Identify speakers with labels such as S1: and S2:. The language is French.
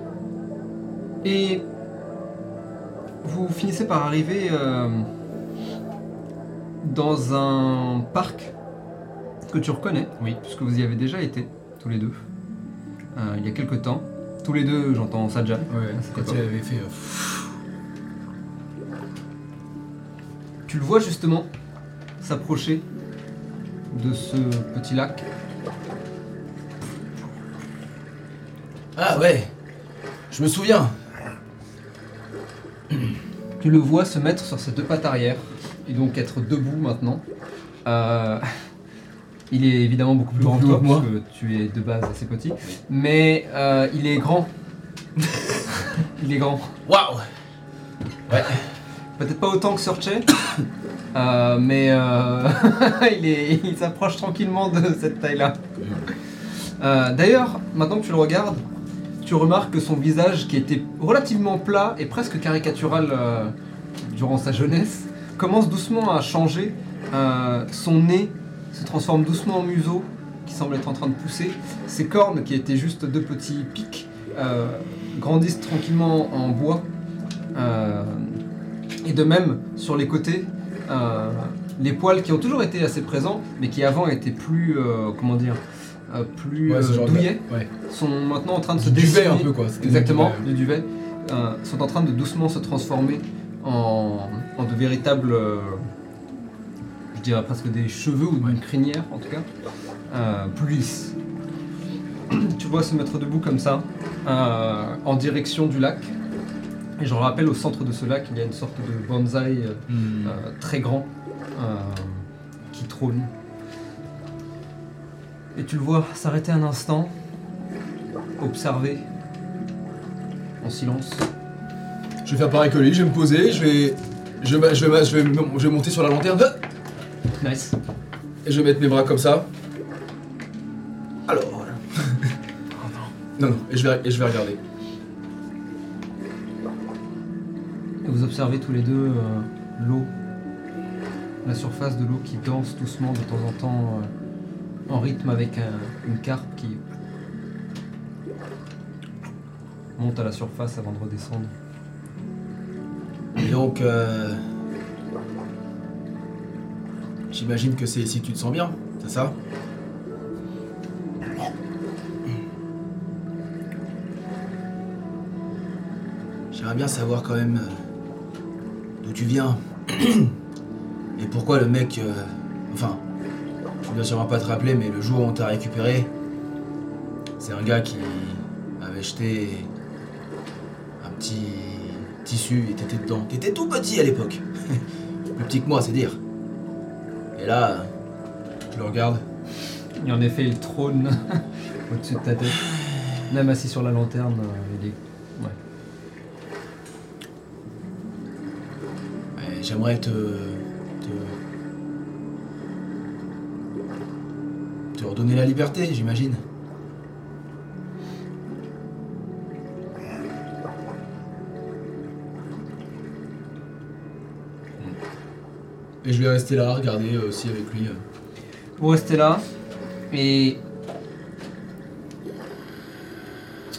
S1: Et vous finissez par arriver euh, dans un parc que tu reconnais, oui, puisque vous y avez déjà été, tous les deux, euh, il y a quelques temps. Tous les deux, j'entends Sajjan.
S2: Ouais,
S1: c'est
S2: quand
S1: quoi
S2: il avait fait. euh,
S1: Tu le vois justement s'approcher de ce petit lac.
S2: Ah ouais Je me souviens
S1: Tu le vois se mettre sur ses deux pattes arrière et donc être debout maintenant. Euh, il est évidemment beaucoup plus
S2: Beaucoup
S1: grand que
S2: plus
S1: toi,
S2: haut que moi.
S1: puisque tu es de base assez petit, mais euh, il est grand. il est grand.
S2: Waouh
S1: Peut-être pas autant que Surchet, euh, mais euh, il est- il s'approche tranquillement de cette taille-là. Euh, D'ailleurs, maintenant que tu le regardes, tu remarques que son visage, qui était relativement plat et presque caricatural euh, durant sa jeunesse, commence doucement à changer. Euh, son nez se transforme doucement en museau, qui semble être en train de pousser. Ses cornes, qui étaient juste deux petits pics, euh, grandissent tranquillement en bois. Euh, et de même, sur les côtés, euh, les poils qui ont toujours été assez présents, mais qui avant étaient plus, euh, comment dire, euh, plus
S2: Ouais,
S1: euh,
S2: ce genre de-
S1: douillets,
S2: Ouais.
S1: sont maintenant en train de se
S2: Du duvet
S1: dessiner.
S2: un peu quoi. c'était
S1: Exactement,
S2: du duvet.
S1: du duvet, euh, sont en train de doucement se transformer en, en de véritables, euh, je dirais presque des cheveux ou une crinière en tout cas, euh, plus lisses. Tu vois se mettre debout comme ça, euh, en direction du lac. Et je rappelle, au centre de ce lac, il y a une sorte de bonsaï euh,
S2: Hmm.
S1: euh, très grand euh, qui trône. Et tu le vois s'arrêter un instant, observer en silence.
S2: Je vais faire pareil que lui, je vais me poser, je vais. Je, vais- je, vais, je, vais, je vais monter sur la lanterne.
S1: Nice.
S2: Et je vais mettre mes bras comme ça. Alors. voilà. non. non, et je vais, et je vais regarder.
S1: Et vous observez tous les deux euh, l'eau, la surface de l'eau qui danse doucement de temps en temps euh, en rythme avec un- une carpe qui monte à la surface avant de redescendre.
S2: Et donc. euh, J'imagine que c'est ici que tu te sens bien, c'est ça J'aimerais bien savoir quand même euh, d'où tu viens. Et pourquoi le mec. euh, Enfin, tu dois sûrement pas te rappeler, mais le jour où on t'a récupéré, c'est un gars qui avait jeté un petit tissu et t'étais dedans. T'étais tout petit à l'époque. Plus petit que moi, c'est dire. Et là, je le regarde.
S1: Et en effet, il trône au-dessus de ta tête. Même assis sur la lanterne, euh, il est
S2: et J'aimerais te, te. te redonner la liberté, j'imagine. Et je vais rester là, regarder euh, aussi avec lui. euh.
S1: Vous restez là et